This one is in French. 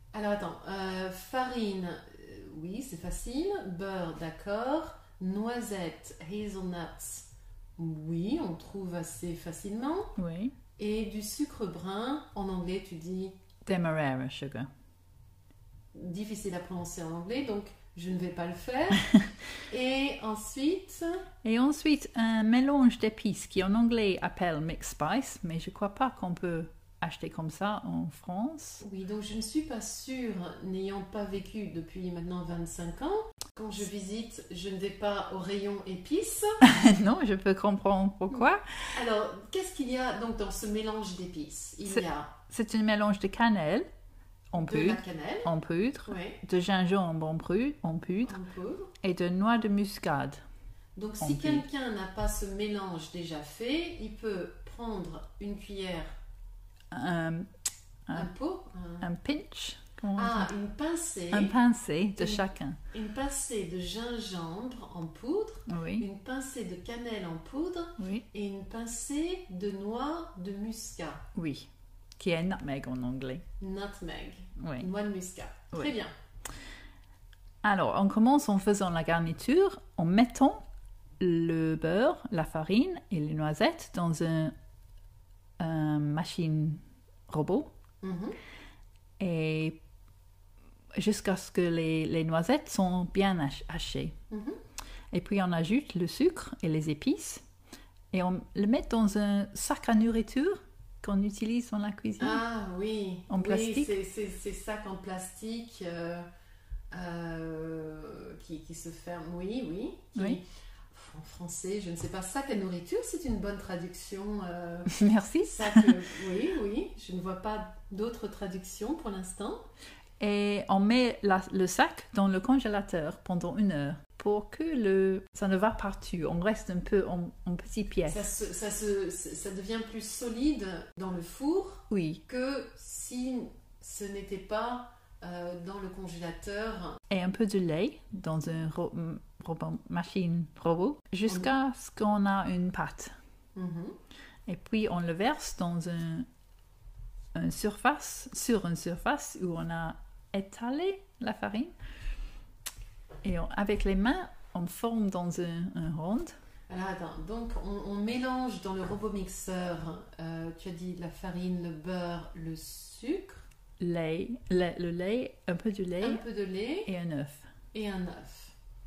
Alors attends, euh, farine, euh, oui, c'est facile. Beurre, d'accord. Noisettes, hazelnuts, oui, on trouve assez facilement. Oui. Et du sucre brun, en anglais tu dis Demerara sugar. difficile à prononcer en anglais, donc je ne vais pas le faire. Et ensuite, Et ensuite, un mélange d'épices qui en anglais appelle mixed spice, mais je crois pas qu'on peut acheter comme ça en France. Oui, donc je ne suis pas sûre, n'ayant pas vécu depuis maintenant 25 ans, Quand je visite, je ne vais pas au rayon épices. non, je peux comprendre pourquoi. Alors, qu'est-ce qu'il y a donc dans ce mélange d'épices Il C'est- y a C'est un mélange de cannelle en de la poudre, cannelle, en poudre, ouais, de gingembre en poudre, en poudre en poudre. et de noix de muscade. Donc, En si poudre. quelqu'un n'a pas ce mélange déjà fait, il peut prendre une cuillère, Un, un pot, un- Hein? un pinch, comment on ah, dit? une pincée, un pincé de Une- chacun. une pincée de gingembre en poudre, Oui, une pincée de cannelle en poudre oui, et une pincée de noix de muscat, oui. Qui est nutmeg en anglais. nutmeg, Oui. noix de muscat. Très Oui. bien. Alors, on commence en faisant la garniture en mettant le beurre, la farine et les noisettes dans un, un machine robot Mhm. et jusqu'à ce que les, les noisettes sont bien hach- hachées. Mhm. Et puis on ajoute le sucre et les épices et on le met dans un sac à nourriture qu'on utilise dans la cuisine. Ah oui. En Oui, plastique. c'est- c'est ces sacs en plastique euh, euh, qui, qui se ferment. Oui, oui. qui- Oui. En français, je ne sais pas. Sac à nourriture, c'est une bonne traduction. euh, Merci. sac, euh, oui, oui. Je ne vois pas d'autres traductions pour l'instant. et on met la- le sac dans le congélateur pendant une heure pour que le ça ne va pas partout. On reste un peu en, en petites pièces. Ça, se- ça, se- ça devient plus solide dans le four Oui, que si ce n'était pas euh, dans le congélateur. et un peu de lait dans un ro- m- robot- machine robot jusqu'à ce qu'on a une pâte. Mhm. Et puis on le verse dans un, un surface sur une surface où on a étalé la farine et on- avec les mains on forme dans un, un rond. Alors attends, donc on, on mélange dans le robot mixeur, euh, tu as dit la farine, le beurre, le sucre, Lait, lait- le lait, un peu du lait un peu de lait et un œuf. et un œuf.